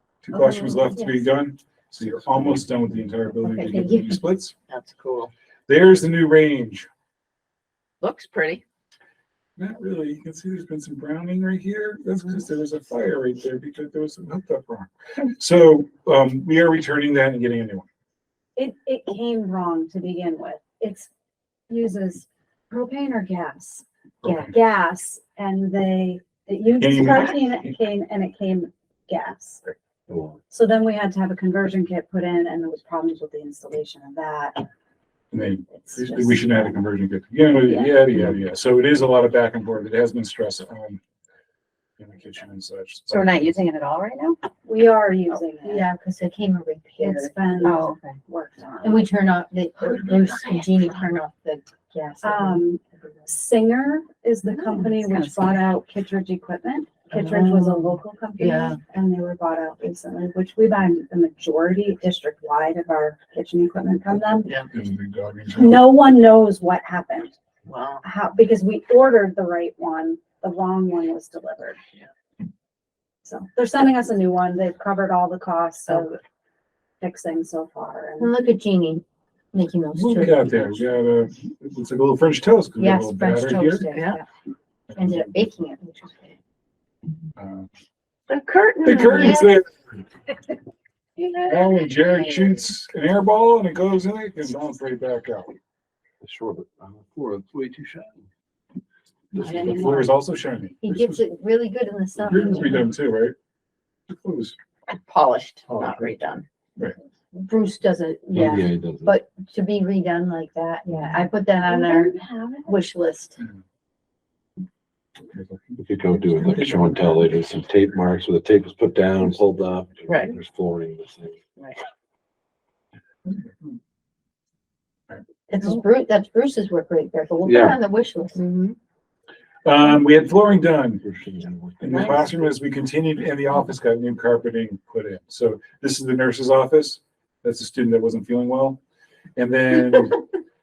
Two Oh, classrooms left to be yes. done, so you're almost done with the entire building. Okay, You thank can you. do Splits. That's cool. There's the new range. Looks pretty. Not really. You can see there's been some browning right here. That's because there was a fire right there because there was some hooked up wrong. So, um, we are returning that and getting a new one. It, it came wrong to begin with. It's uses propane or gas? Yeah, gas, and they, it uses Came- propane, and it came, and it came gas. Well, So then we had to have a conversion kit put in, and there was problems with the installation of that. And they It's We just- should add a conversion kit, you know, Yeah. yada, yada, yada. So it is a lot of back and forth. It has been stressed on in the kitchen and such. So we're not using it at all right now? We are using it. Yeah, because it came a It's repair. been Oh, okay. worked And on. we turn off the, there's Jeannie turn off the gas. Um, Singer is the Mm, company it's kinda which bought similar. out Kittredge Equipment. Kittredge was a Oh, local company Yeah. and they were bought out recently, which we buy the majority district wide of our kitchen equipment from them. There's a big dog in there. No one knows what happened, Wow. how, because we ordered the right one, the wrong one was delivered. Yeah. So they're sending us a new one. They've covered all the costs Oh, of fixing so far. And and- look at Jeannie making those. What we got there? We got a, it's like a little French toast. 'cause we have a Yes, little French batter toast. here. Yeah. Yeah. Ended up baking it, which was good. Uh, The curtain. The curtains there, Yeah. Alan and Jared shoots an air ball and it goes in it and bounces right back out. Sure, but on the uh, floor, it's way too shiny. Not The anymore. floor is also shiny. He gets it really good in the Yours must be summer. done too, right? It was- Polished, not redone. Bruce does it, yeah. Oh, Yeah, it does. But- To be redone like that, yeah. I put that on our wish list. We could go do it like show and tell later, some tape marks where the tape was put down, pulled up. Right. There's flooring, this thing. That's Bruce, that's Bruce's work right there, but we'll put it Yeah. on the wish list. Mm-hmm. Um, we had flooring done. We're shooting and In working. the Nice. classroom, as we continued, and the office got new carpeting put in. So this is the nurse's office. That's a student that wasn't feeling well. And then